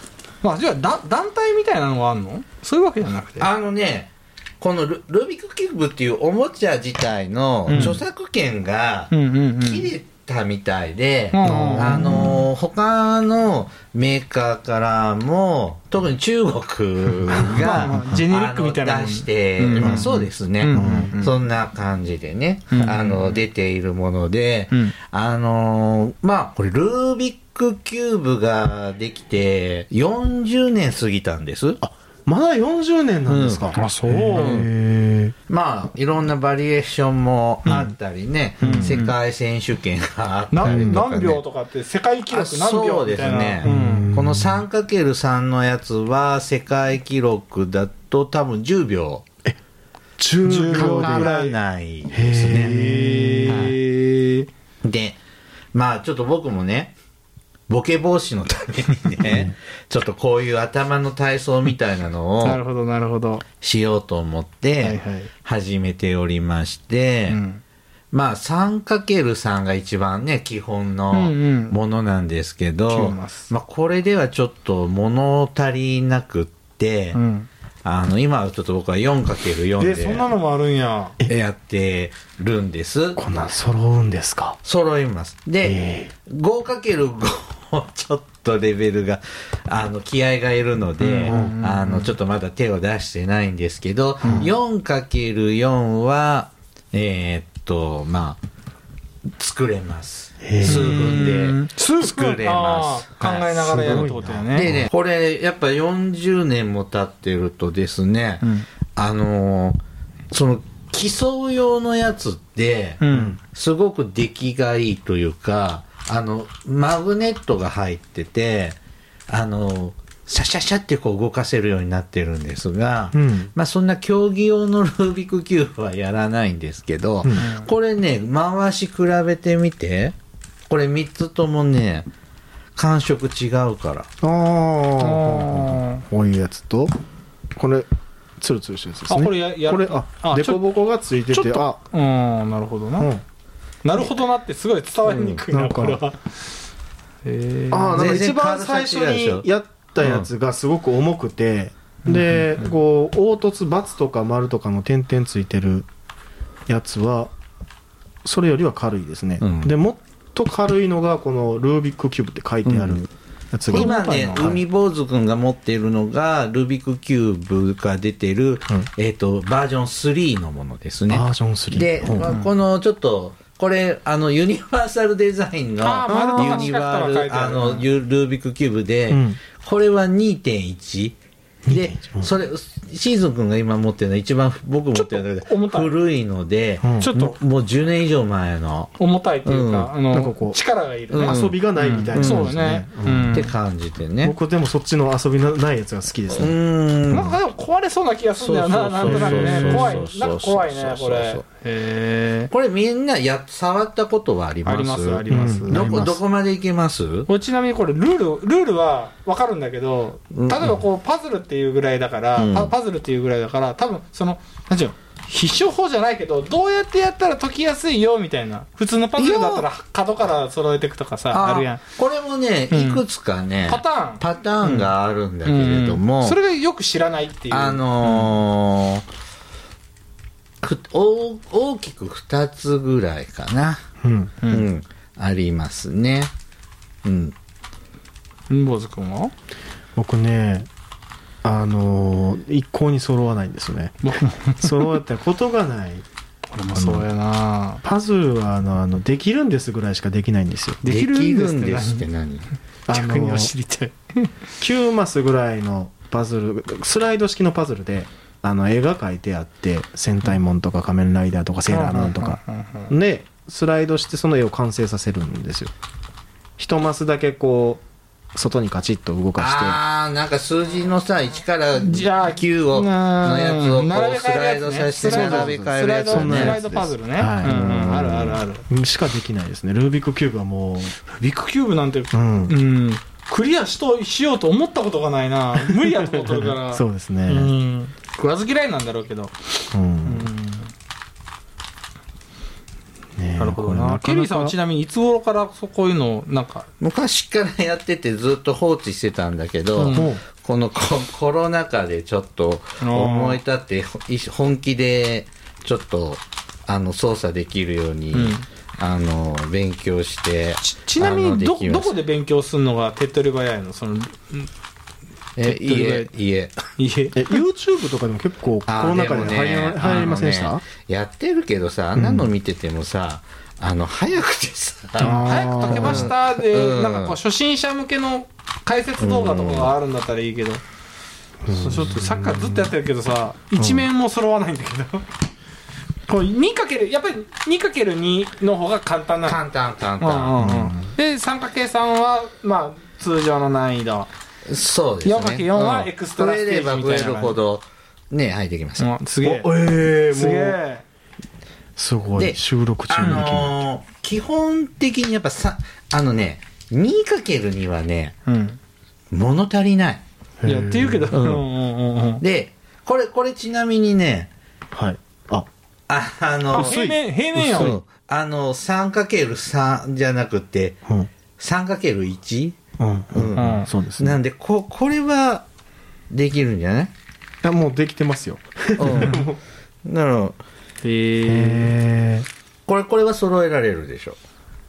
まあ、じゃあ、だ団体みたいなのがあるのそういうわけじゃなくて。あのね、このルルービックキューブっていうおもちゃ自体のうん著作権がうんうんうん。切れたみたいで、うんあのー他のメーカーからも特に中国まあがまあジェネリックみたいなあもんの出して、うんまあそうですね、うんうんそんな感じでね、うんあの出ているもので、うんあのーまあこれルービックキューブができて40年過ぎたんです。まだ40年なんですか、あ、そう。へーまあ、いろんなバリエーションもあったりね、ん世界選手権があったり何とか、ね。何秒とかって世界記録何あそ秒うでみすたいな。ね、うんこの 3×3 のやつは世界記録だと多分10秒10 10秒秒かでからないですね。へーはいで、まあちょっと僕もね、ボケ防止のためにね、ちょっとこういう頭の体操みたいなのなるをほど、なるほど。しようと思っはいてはい始めておりまして、うんまあ 3×3 が一番ね基本のうんうんものなんですけど、違いますまあ、これではちょっと物足りなくって、うんあの今はちょっと僕は 4×4 え、そんなでのもあるんや。えやってるんですこんなん揃うんですか揃いますでえ 5×5 をちょっとレベルがあの気合がいるので、あのちょっとまだ手を出してないんですけど、4×4 はえーっとまあ作れますへえ数分でスープ作れますあー考えながらやるってことやね。でね、これやっぱ40年も経ってるとですね、うんあのーその競う用のやつって、うん。すごく出来がいいというか、あの、マグネットが入ってて、あの、シャシャシャってこう動かせるようになってるんですが、うんまあそんな競技用のルービックキューブはやらないんですけど、んこれね、回し比べてみて、これ3つともね、感触違うから。あああーこういうやつとこれツルツルしてるやつですねあこれややこれああデちょコボコがついてちょてっあと、うん、なるほどな。うんなるほどなってすごい伝わりにくいな、うんなんかこれは。へーあーなんか全然一番最初にやったやつがすごく重くて、でこう凹凸×とか丸とかの点々ついてるやつはそれよりは軽いですね、うんでもっと軽いのがこのルービックキューブって書いてある、うんやつが今ね、はい海坊主くんが持っているのが、ルービックキューブが出てる、えっ、と、バージョン3のものですね。バージョン3で、うんまあこのちょっと、これ、あの、ユニバーサルデザインの、あー丸とユかニ四角とかバ書いてあるール、あの、ユルービックキューブで、うんこれは2.1。で、それ、シーズン君が今持ってるのは一番僕持ってるのちょっと重がたい古いので、うんちょっともう10年以上前の、重たいといううか、んあなんかのこう力がいるね、うん遊びがないみたいな、そうだね、ううんんって感じでね。僕でもそっちの遊びのないやつが好きですうね、ーんなんかでも壊れそうな気がするんだよな、なそんうとそうそなうそうくね、怖い、そうなんか怖いね、そうこそうれ。そうへえ。これみんなや触ったことはありますあります、ありうんます。うんどこどこまでいけますこれちなみにこれルール、ルールは分かるんだけど、う例んえばこうパズルっていうぐらいだから、うんパパズルっていうぐらいだから、多分その、なんちゅうの、必勝法じゃないけど、どうやってやったら解きやすいよみたいな、普通のパズルだったら角から揃えていくとかさ、あるやん。これもね、うんいくつかね、パターン。パターンがあるんだけれども、うんそれがよく知らないっていう。あのーく大大きく2つぐらいかな、うんううんん。ありますね。うん、うん、坊主君は僕ねあのー一向に揃わないんです よね僕も。揃ったことがない俺もそうやなパズルはあのあのできるんですぐらいしかできないんですよできるんんでですすっってて何あの逆には知りたい。 9マスぐらいのパズルスライド式のパズルであの絵が描いてあって戦隊モンとか仮面ライダーとかセーラームーンとかうんうんうんうん。でスライドしてその絵を完成させるんですよ一マスだけこう外にカチッと動かしてああーなんか数字のさ1からじゃあ9をうんのやつをこ並べうス替えライるやつドねさせてスライド並べ替えるやつスライドそんなやつスライドパズルね。はいうんうんあるあるある。しかできないですねルービックキューブはもうビッグキューブなんて、うんうん、クリアしとしようと思ったことがないな。無理やと思ってるか ら。。そううですね、ん。食わず嫌いなんだろうけど。うんうん。ねえなるほどな。これなかなケかリーさんはちなみにいつ頃からそうこういうのを、なんか、昔からやっててずっと放置してたんだけど、うんもうこのコ コロナ禍でちょっと思い立ってほい本気でちょっとあの操作できるように、うんあの勉強してちちなみあのにでど、きまどしたこで勉強するのが手っ取り早いのその、え手っ取り家家家。え YouTube とかでも結構コあーロナ禍でも流行り流行りませんでしあたのねやってるけどさあんなの見ててもさ、あの早くてさ、あー早く解けましたで、うんなんかこう初心者向けの解説動画とかがあるんだったらいいけど、そうちょっとサッカーずっとやってるけどさ、一面も揃わないんだけど。こう 2× やっぱり 2×2 の方が簡単なの簡単簡うん単、うんうん、で 3×3 はまあ通常の難易度、そうですね 4×4 はエクストラステージみたいな増えれば増えるほどね入ってきました、うん、すげえおえーすげもうえすごいで収録中あにできる、のー基本的にやっぱさあのね 2×2 はねうん物足りないいやって言うけど、うんうんうんうんうんでこれこれちなみにねはいあああのあ平面平面やそんうあの 3×3 じゃなくてうん 3×1、うんううんんうんそうですなねんでここれはできるんじゃない、いやもうできてますようん、だからへええーこれこれは揃えられるでしょ